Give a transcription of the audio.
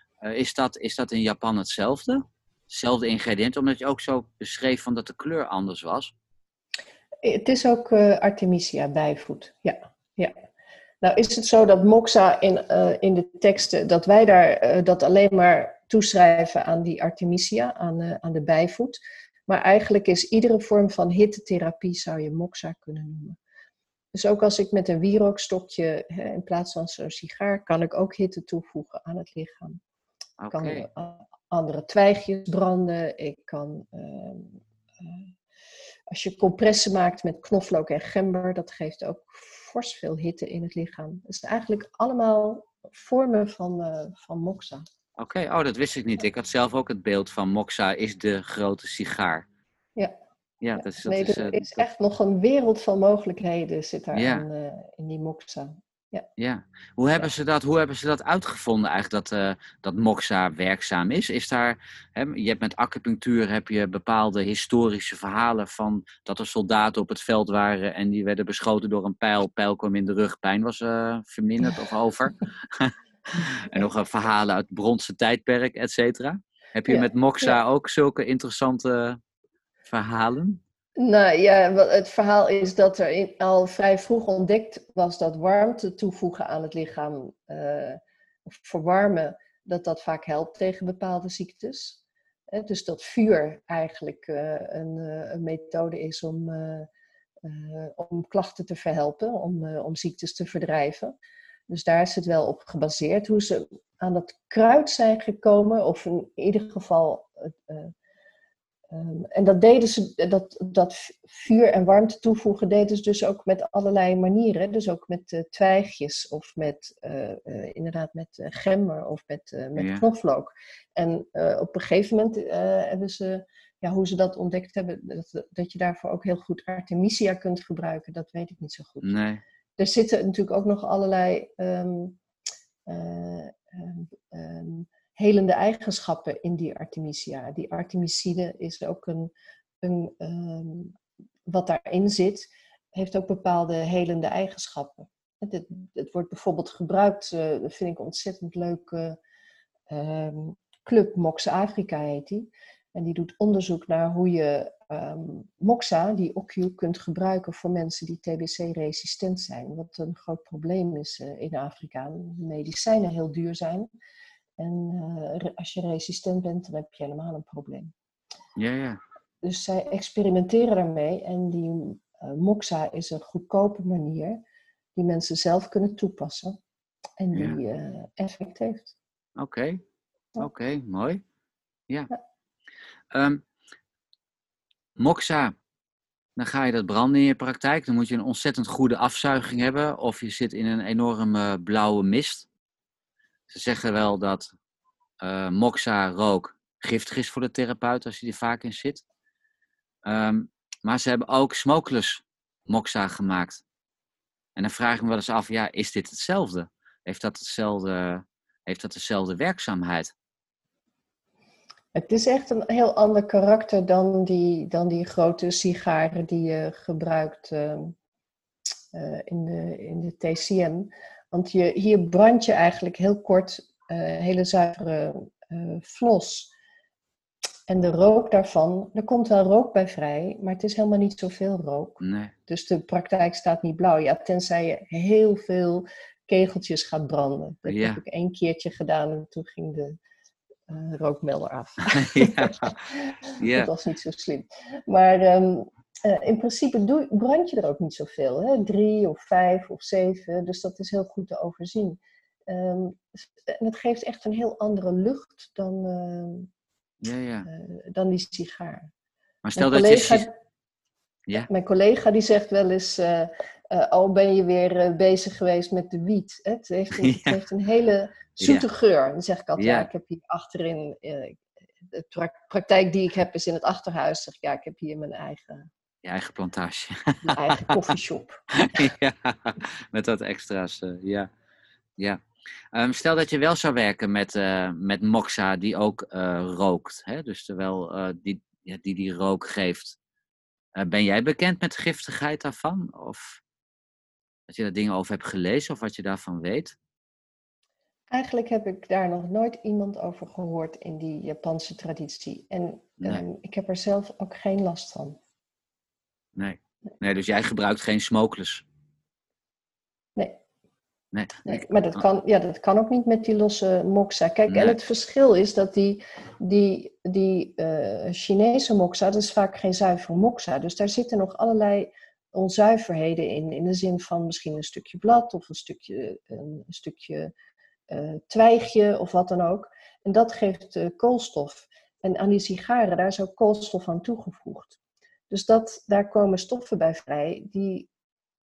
Uh, is, dat, is dat in Japan hetzelfde? Hetzelfde ingrediënt, omdat je ook zo beschreef van dat de kleur anders was? Het is ook uh, Artemisia bijvoed, ja. ja. Nou is het zo dat moxa in, uh, in de teksten, dat wij daar dat alleen maar toeschrijven aan die Artemisia, aan, aan de bijvoed. Maar eigenlijk is iedere vorm van hittetherapie zou je moxa kunnen noemen. Dus ook als ik met een wierookstokje, hè, in plaats van zo'n sigaar, kan ik ook hitte toevoegen aan het lichaam. Ik okay. kan andere twijgjes branden. Ik kan, uh, uh, als je compressen maakt met knoflook en gember, dat geeft ook fors veel hitte in het lichaam. Het is eigenlijk allemaal vormen van, uh, van moxa. Oké, okay. oh, dat wist ik niet. Ik had zelf ook het beeld van Moxa is de grote sigaar. Ja. Ja, dat is, dat nee, is, er uh, is dat... echt nog een wereld van mogelijkheden zit daar Ja. in, uh, in die Moxa. Ja. ja. Hoe, hebben ze dat, hoe hebben ze dat uitgevonden eigenlijk, dat, uh, dat Moxa werkzaam is? is daar, hè, je hebt met acupunctuur heb je bepaalde historische verhalen van dat er soldaten op het veld waren en die werden beschoten door een pijl. Pijl kwam in de rug, pijn was uh, verminderd of over. en nog uh, verhalen uit het bronzen tijdperk, et cetera. Heb je Ja, met Moxa ja. ook zulke interessante verhalen? Nou ja, het verhaal is dat er in, al vrij vroeg ontdekt was dat warmte toevoegen aan het lichaam, of verwarmen, dat dat vaak helpt tegen bepaalde ziektes. Eh, dus dat vuur eigenlijk eh, een, een methode is om, om klachten te verhelpen, om, om ziektes te verdrijven. Dus daar is het wel op gebaseerd. Hoe ze aan dat kruid zijn gekomen, of in ieder geval. eh, Um, en dat deden ze, dat, dat vuur en warmte toevoegen, deden ze dus ook met allerlei manieren. Dus ook met uh, twijgjes of met, uh, uh, inderdaad met gember of met, met Ja. knoflook. En op een gegeven moment hebben ze, ja, hoe ze dat ontdekt hebben, dat, dat je daarvoor ook heel goed Artemisia kunt gebruiken, dat weet ik niet zo goed. Nee. Er zitten natuurlijk ook nog allerlei um, um, helende eigenschappen in die Artemisia. Die Artemiside is ook een, een wat daarin zit, heeft ook bepaalde helende eigenschappen. Het, het, wordt bijvoorbeeld gebruikt, uh, dat vind ik een ontzettend leuke um, club, Moxa Afrika heet die. En die doet onderzoek naar hoe je um, Moxa, die OCU, kunt gebruiken voor mensen die TBC-resistent zijn. Wat een groot probleem is uh, in Afrika. Medicijnen heel duur zijn. En uh, als je resistent bent, dan heb je helemaal een probleem. Ja, ja. Dus zij experimenteren daarmee. En die uh, Moxa is een goedkope manier die mensen zelf kunnen toepassen. En die ja. effect heeft. Oké, okay. oké, okay, mooi. Ja. ja. Um, Moxa, dan ga je dat branden in je praktijk. Dan moet je een ontzettend goede afzuiging hebben. Of je zit in een enorme blauwe mist. Ze zeggen wel dat uh, moxa rook giftig is voor de therapeut als je er vaak in zit. Um, maar ze hebben ook smokeless moxa gemaakt. En dan vraag ik me wel eens af, ja, is dit hetzelfde? heeft dat hetzelfde, heeft dat dezelfde werkzaamheid? Het is echt een heel ander karakter dan die, dan die grote sigaren die je gebruikt uh, in, de, in de TCM. Want je, hier brand je eigenlijk heel kort uh, hele zuivere uh, flos. En de rook daarvan, er komt wel rook bij vrij, maar het is helemaal niet zoveel rook. Nee. Dus de praktijk staat niet blauw. Ja, tenzij je heel veel kegeltjes gaat branden. Dat Ja. heb ik één keertje gedaan en toen ging de uh, rookmelder af. ja. ja. Dat was niet zo slim. Maar um, uh, in principe doe, brand je er ook niet zoveel. Hè? Drie of vijf of zeven. Dus dat is heel goed te overzien. Um, en het geeft echt een heel andere lucht dan, uh, ja, ja. dan die sigaar. Maar stel mijn dat collega, je... Ja? Mijn collega die zegt wel eens... Al ben je weer bezig geweest met de wiet. Het, heeft het heeft een hele zoete geur. Dan zeg ik altijd, ja. ik heb hier achterin... uh, de pra praktijk die ik heb is in het achterhuis. Zeg ik, ja, ik heb hier mijn eigen... Je eigen plantage. Mijn eigen koffieshop. ja, met wat extra's, uh, ja. ja. Um, stel dat je wel zou werken met, uh, met Moxa die ook uh, rookt. Hè? Dus terwijl die, ja, die die rook geeft. ben jij bekend met de giftigheid daarvan? Of dat je daar dingen over hebt gelezen of wat je daarvan weet? Eigenlijk heb ik daar nog nooit iemand over gehoord in die Japanse traditie. En nee. um, ik heb er zelf ook geen last van. Nee. nee, dus jij gebruikt geen smokeless? Nee. Nee. nee maar dat kan, ja, dat kan ook niet met die losse moxa. Kijk, nee. en het verschil is dat die, die, die uh, Chinese moxa, dat is vaak geen zuivere moxa. Dus daar zitten nog allerlei onzuiverheden in. In de zin van misschien een stukje blad of een stukje, een stukje uh, twijgje of wat dan ook. En dat geeft uh, koolstof. En aan die sigaren, daar is ook koolstof aan toegevoegd. Dus dat, daar komen stoffen bij vrij die,